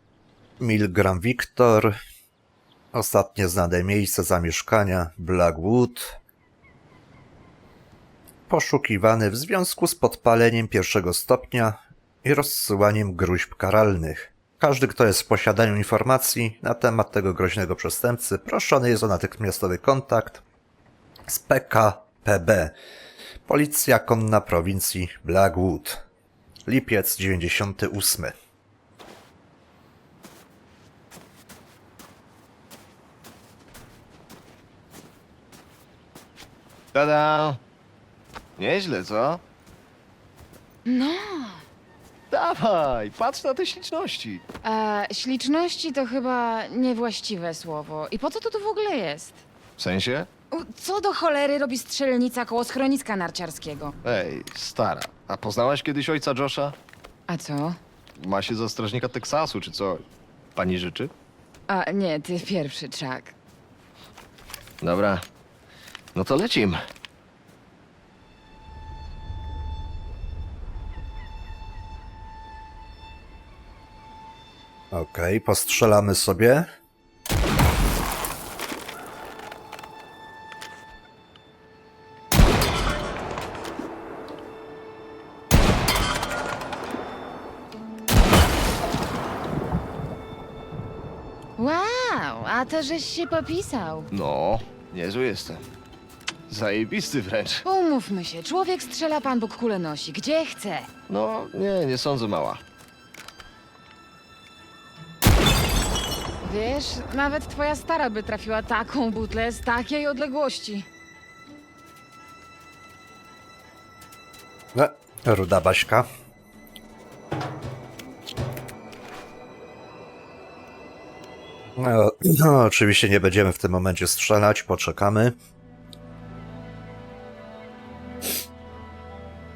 Milgram Victor. Ostatnie znane miejsce zamieszkania Blackwood. Poszukiwany w związku z podpaleniem pierwszego stopnia i rozsyłaniem gruźb karalnych. Każdy, kto jest w posiadaniu informacji na temat tego groźnego przestępcy, proszony jest o natychmiastowy kontakt z PKPB. Policja Konna Prowincji Blackwood. Lipiec 98. Tada! Nieźle, co? No. Dawaj, patrz na te śliczności. A śliczności to chyba niewłaściwe słowo. I po co to tu w ogóle jest? W sensie? U, Co do cholery robi strzelnica koło schroniska narciarskiego? Ej, stara, a poznałaś kiedyś ojca Josha? A co? Ma się za strażnika Teksasu, czy co? Pani życzy? A nie, ty pierwszy, Chuck. Dobra. No to lecim. Okej, postrzelamy sobie. Wow, a to żeś się popisał. No, niezły jestem. Zajebisty wręcz. Umówmy się, człowiek strzela, Pan Bóg kulę nosi, gdzie chce. No, nie, nie sądzę mała. Wiesz, nawet twoja stara by trafiła taką butlę z takiej odległości. E, ruda Baśka. No, no, oczywiście nie będziemy w tym momencie strzelać, poczekamy.